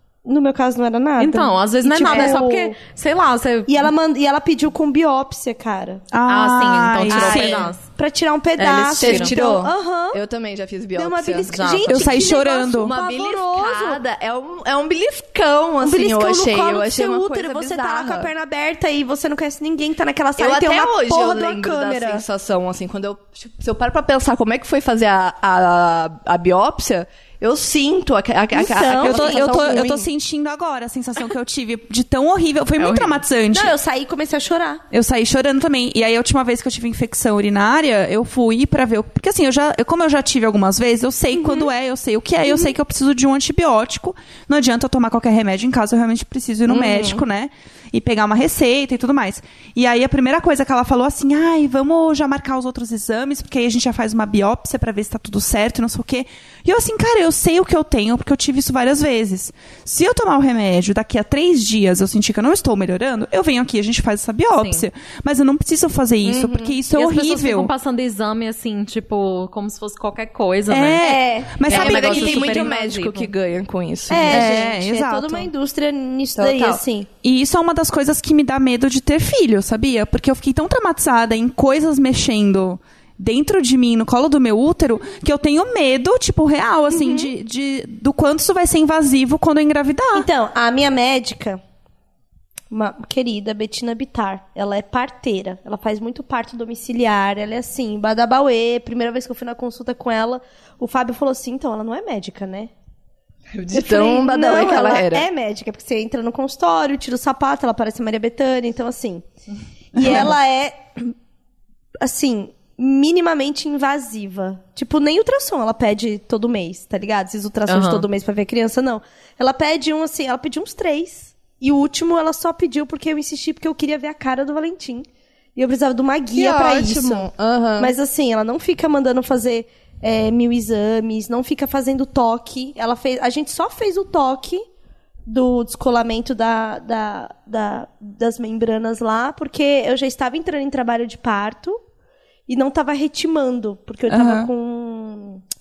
No meu caso não era nada. Então, às vezes E, não é tipo, nada, é só porque, sei lá, você. E ela, mand... e ela pediu com biópsia, cara. Ah, sim, então Ai, tirou um sim. pedaço. pra tirar um pedaço. É, tiram. Tirou? Aham. Eu também já fiz biópsia. Deu uma beliscada. Já. Gente, Eu saí que chorando. Uma negócio pavoroso. beliscada. É um, é um beliscão, Um assim, beliscão eu achei. no colo eu do achei seu uma útero, coisa você bizarra. tá lá com a perna aberta e você não conhece ninguém que tá naquela sala eu e tem até uma hoje eu porra de uma lembro da câmera. sensação, assim, quando eu... tipo, se eu paro pra pensar como é que foi fazer a, a, a biópsia, eu sinto a, a, a, Então, a, Eu tô, eu, tô, eu tô sentindo. sentindo agora a sensação que eu tive de tão horrível. Foi muito horrível. traumatizante. Não, eu saí e comecei a chorar. Eu saí chorando também. E aí, a última vez que eu tive infecção urinária, eu fui pra ver. o- Porque assim, eu já, eu- como eu já tive algumas vezes, eu sei quando é, eu sei o que é, eu sei que eu preciso de um antibiótico. Não adianta eu tomar qualquer remédio em casa, eu realmente preciso ir no médico, né? E pegar uma receita e tudo mais. E aí, a primeira coisa que ela falou assim: ai, vamos já marcar os outros exames, porque aí a gente já faz uma biópsia pra ver se tá tudo certo e não sei o quê. E eu assim, cara, eu sei o que eu tenho, porque eu tive isso várias vezes. Se eu tomar o remédio daqui a três dias eu sentir que eu não estou melhorando, eu venho aqui, a gente faz essa biópsia. Mas eu não preciso fazer isso, porque isso é Uhum. e as pessoas horrível. ficam passando exame, assim, tipo, como se fosse qualquer coisa, né? É, É. mas É, sabe mas é que negócio tem super muito invasivo. médico que ganha com isso. né? É, É, gente, exato. é toda uma indústria nisso Total. daí, assim. E isso é uma das coisas que me dá medo de ter filho, sabia? Porque eu fiquei tão traumatizada em coisas mexendo dentro de mim, no colo do meu útero, que eu tenho medo, tipo, real, assim, de, de- do quanto isso vai ser invasivo quando eu engravidar. Então, a minha médica, uma querida Betina Bitar, ela é parteira. Ela faz muito parto domiciliar. Ela é assim, badabauê. Primeira vez que eu fui na consulta com ela, o Fábio falou assim: então, ela não é médica, né? De Eu falei, tão badalã "Não, que ela era. É médica, porque você entra no consultório, tira o sapato, ela parece a Maria Bethânia, então assim. E ela é, assim, minimamente invasiva. Tipo, nem ultrassom ela pede todo mês, tá ligado? Esses ultrassons de Aham. todo mês pra ver criança, não. Ela pede um, assim, ela pediu uns três. E o último ela só pediu porque eu insisti, porque eu queria ver a cara do Valentim. E eu precisava de uma é guia pra isso. Aham. Mas assim, ela não fica mandando fazer é, mil exames, não fica fazendo toque. Ela fez, a gente só fez o toque do descolamento da, da- da- das membranas lá, porque eu já estava entrando em trabalho de parto e não estava retimando, porque eu estava Aham. com